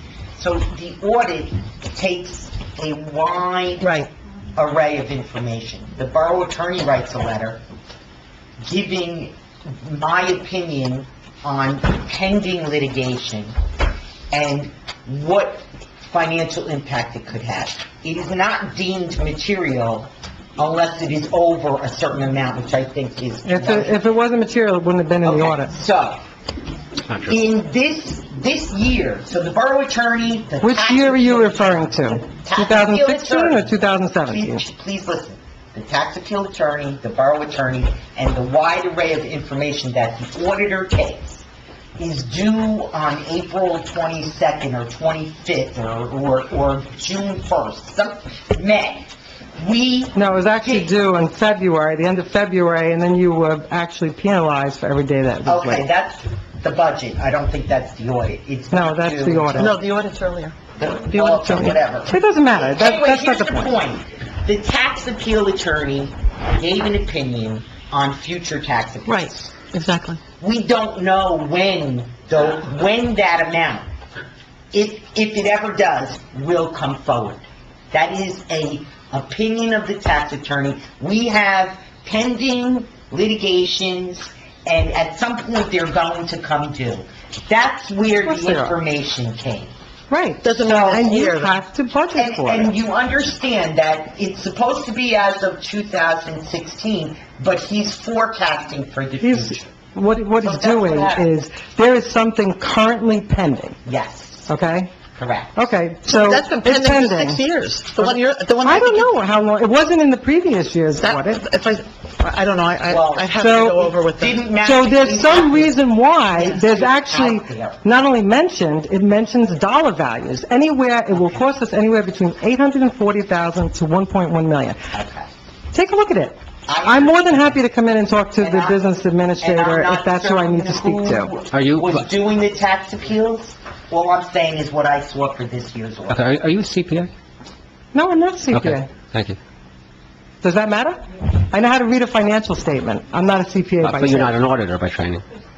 So the audit takes a wide Right, array of information. The borough attorney writes a letter giving my opinion on pending litigation and what financial impact it could have. It is not deemed material unless it is over a certain amount, which I think is... if, it- if it wasn't material, it wouldn't have been in the Okay, audit. So, in this, this year, so the borough attorney, the Which tax- year are you referring to? Tax appeal 2016 or attorney. 2017? Please, please listen. The tax appeal attorney, the borough attorney, and the wide array of information that the auditor takes is due on April 22nd or 25th or, or, or June 1st, some, May. We No, it was actually due in February, the end of February, and then you were actually penalized for every day that it was Okay, late. that's the budget. I don't think that's the audit. It's No, not that's due the until- audit. No, the audit's earlier. The The audit, audit's okay. whatever. It doesn't matter, that, Anyway, that's not here's the the point. point. The tax appeal attorney gave an opinion on future tax appeals. Right, exactly. We don't know when, though, when that amount, if, if it ever does, will come forward. That is a opinion of the tax attorney. We have pending litigations, and at some point, they're going to come due. That's where Of course they the are. information came. Right. Doesn't matter what And you year. have to budget And, for it. and you understand that it's supposed to be as of 2016, but he's forecasting for the He's- future. What, what So he's that's what doing happened. is, there is something currently pending, Yes, okay? correct. Okay, so That's been it's pending for six years. The one you're, the one. I don't think you- know how long, it wasn't in the previous year's That, audit. if I, I don't know, I, Well, I- I'd have to so go over with them. Didn't matter. So there's some reason why Yes, there's it's actually out there. not only mentioned, it mentions dollar values. Anywhere, it will cost us anywhere between 840,000 to 1.1 million. Okay. Take a look at it. I- I'm more than happy to come in and talk to And the I- business and I'm administrator not if that's who I need to speak certain to. who Are you- Was doing the tax appeals? All I'm saying is what I saw for this year's Okay, order. are are you a CPA? No, I'm not Okay, CPA. thank you. Does that matter? I know how to read a financial statement. I'm not a Uh, CPA by Uh, But you're not trade. an auditor by training.